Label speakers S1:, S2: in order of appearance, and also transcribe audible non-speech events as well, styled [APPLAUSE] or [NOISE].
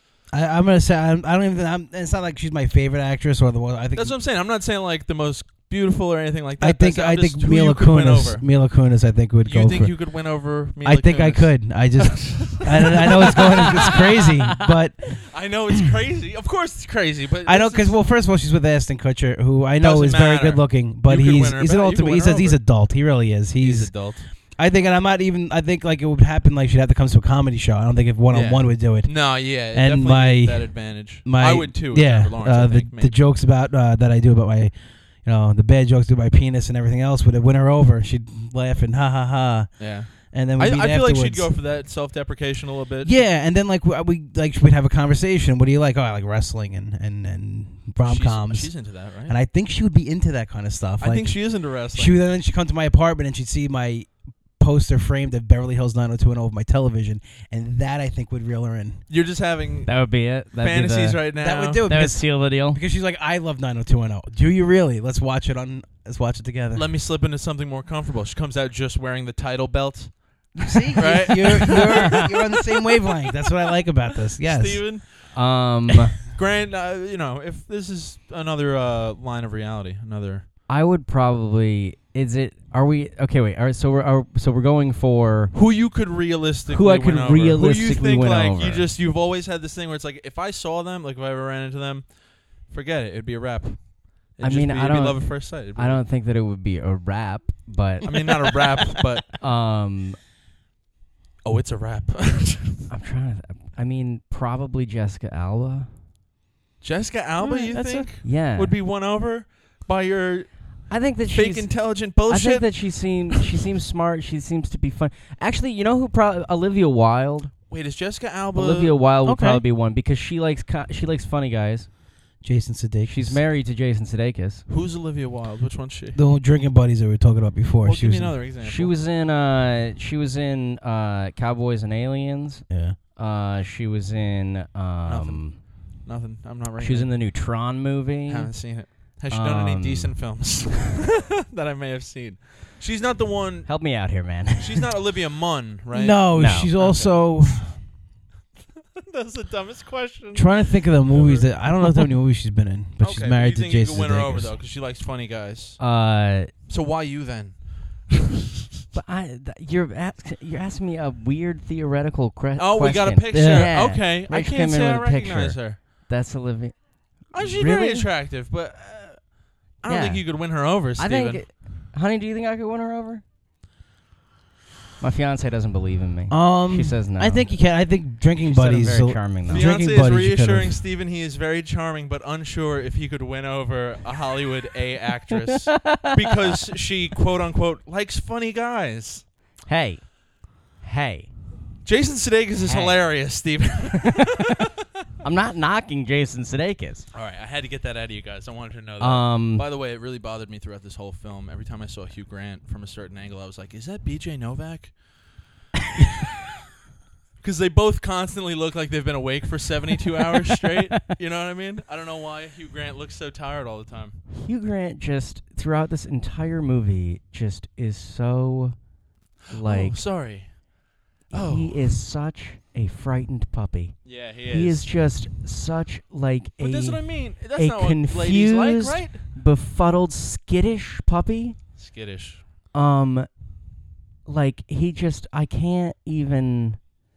S1: I, I'm gonna say I'm, I don't even. I'm, it's not like she's my favorite actress or the one. I think
S2: that's what I'm saying. I'm not saying like the most beautiful or anything like that.
S1: I think
S2: That's- I'm
S1: I think
S2: just who
S1: Mila
S2: you could win over.
S1: Kunis. Mila Kunis, I think would
S2: You
S1: go
S2: think
S1: for.
S2: you could win over Mila
S1: I think I
S2: Kunis?
S1: could. I
S2: [LAUGHS]
S1: just I, don't- I know it's going it's crazy, but
S2: I know it's crazy. Of course it's crazy, but
S1: I know
S2: this is-
S1: because well, first of all, she's with Ashton Kutcher, who I know
S2: Doesn't
S1: is very
S2: matter.
S1: good looking, but
S2: You could
S1: he's
S2: win her
S1: he's
S2: back. You
S1: an
S2: could
S1: ultimate.
S2: win
S1: He
S2: her
S1: says he's
S2: over.
S1: adult. He really is. He's.
S2: he's adult.
S1: I think, and I'm not even. I think like it would happen like she'd have to come to a comedy show. I don't think if one on one would do it.
S2: No, yeah, it
S1: And
S2: definitely
S1: my-
S2: gives that advantage.
S1: my-
S2: I would too. with
S1: yeah,
S2: Jennifer Lawrence,
S1: uh,
S2: I
S1: the
S2: think,
S1: the
S2: maybe.
S1: jokes about uh, that I do about my, you know, the bad jokes about my penis and everything else would have win her over. She'd laugh and ha ha ha,
S2: yeah.
S1: and then
S2: I,
S1: we'd meet
S2: I feel like she'd
S1: afterwards.
S2: go for that self-deprecation a little bit.
S1: Yeah, and then like we, we like we'd have a conversation. What do you like? Oh, I like wrestling and and and rom
S2: She's-
S1: coms.
S2: She's, into that, right?
S1: and I think she would be into that kind of stuff.
S2: I
S1: like,
S2: think she is into wrestling.
S1: she would then she'd come to my apartment and she'd see my poster framed of Beverly Hills 90210 over my television, and that I think would reel her in.
S2: You're just having
S3: that would be it. That'd
S2: fantasies
S3: be the,
S2: right now.
S1: That would do it
S3: That would
S1: because,
S3: seal the deal.
S1: because she's like, I love 90210. Do you really? Let's watch it on. Let's watch it together.
S2: [LAUGHS] Let me slip into something more comfortable. She comes out just wearing the title belt.
S1: see,
S2: [LAUGHS] Right?
S1: you're, you're,
S2: [LAUGHS]
S1: you're on the same wavelength. That's what I like about this. Yes.
S2: Steven.
S3: Um,
S2: [LAUGHS] Grant, uh, you know, if this is another uh, line of reality, another.
S3: I would probably. Is it? Are we okay? Wait. All right. So we're are, so we're going for.
S2: Who you could realistically
S3: Who I
S2: win
S3: could
S2: over. who you
S3: realistically
S2: think
S3: win
S2: like
S3: over.
S2: you just you've always had this thing where it's like if I saw them like if I ever ran into them, forget it it'd be a wrap. It'd
S3: I
S2: just
S3: mean,
S2: be,
S3: I
S2: it'd be
S3: don't-
S2: love at first sight. It'd be-
S3: I don't think that it would be a rap,
S2: [LAUGHS]
S3: but
S2: I mean, not a wrap, but
S3: um,
S2: oh, it's a wrap.
S3: I'm trying to. Th- I mean, probably Jessica Alba.
S2: [LAUGHS] Jessica Alba,
S3: Alright,
S2: you
S3: that's a-
S2: think
S3: Yeah.
S2: would be won over by your
S3: I think that
S2: fake
S3: she's.
S2: intelligent
S3: I
S2: bullshit.
S3: think that she seems she seems smart. She seems to be fun. Actually, you know who? Probably Olivia Wilde.
S2: Wait, is Jessica Alba?
S3: Olivia Wilde would
S2: okay.
S3: probably be one because she likes co- she likes funny guys.
S1: Jason Sudeikis.
S3: She's married to Jason Sudeikis.
S2: Who's Olivia Wilde? Which one's she?
S1: The whole drinking buddies that we were talking about before.
S2: Well,
S1: she
S2: give me
S1: was in-
S2: another example.
S3: She was in uh she was in uh Cowboys and Aliens.
S1: Yeah.
S3: Uh she was in um
S2: nothing. I'm not right.
S3: she was in the new Tron movie.
S2: Haven't seen it. Has she done
S3: Um,
S2: any decent films [LAUGHS] that I may have seen? She's not the one.
S3: Help me out here, man. [LAUGHS]
S2: She's not Olivia Munn, right?
S1: No,
S3: No.
S1: she's also
S2: that's the dumbest question.
S1: trying to think of the movies that I don't know if there are any movies she's been in, but she's
S2: Okay,
S1: married
S2: you
S1: to
S2: think
S1: Jason
S2: You can win her over
S1: Sudeikis.
S2: though, because she likes funny guys.
S3: Uh
S2: So why you
S3: [LAUGHS]
S2: then?
S3: but I th- you're ask, you're asking me a weird theoretical cre- question.
S2: Oh, we got a picture.
S3: Yeah.
S2: Okay, I
S3: Rachel
S2: can't
S3: came in
S2: say I
S3: with a
S2: recognize
S3: picture.
S2: her.
S3: That's Olivia.
S2: Oh, she's
S3: Really?
S2: very attractive, but uh, I don't
S3: Yeah.
S2: think you could win her over, Steven.
S3: I think Honey, do you think I could win her over? My fiance doesn't believe in me.
S1: Um,
S3: she says no.
S1: I think you can. I think drinking
S3: She said I'm
S1: buddies.
S3: very
S1: so-
S3: charming though.
S1: Fian-
S2: Fiance
S1: Drinking
S2: is
S1: buddies, you could've-
S2: reassuring Steven he is very charming, but unsure if he could win over a Hollywood A [LAUGHS] actress because she, quote unquote, likes funny guys.
S3: hey. Hey.
S2: Jason Sudeikis is
S3: Hey.
S2: hilarious, Steven.
S3: I'm not knocking Jason Sudeikis.
S2: [LAUGHS] All right, I had to get that out of you guys. I wanted to know that.
S3: Um,
S2: By the way, it really bothered me throughout this whole film. Every time I saw Hugh Grant from a certain angle, I was like, "Is that B.J. Novak?" [LAUGHS] Because they both constantly look like they've been awake for seventy-two hours straight. You know what I mean? I don't know why Hugh Grant looks so tired all the time.
S3: Hugh Grant just throughout this entire movie just is so like
S2: oh, sorry.
S3: he is such a frightened puppy.
S2: Yeah, Oh. he
S3: He is just such like
S2: But that's what I
S3: a
S2: mean. That's
S3: a
S2: not what ladies like,
S3: confused-
S2: right?
S3: befuddled skittish puppy.
S2: Skittish.
S3: Um like he just I can't even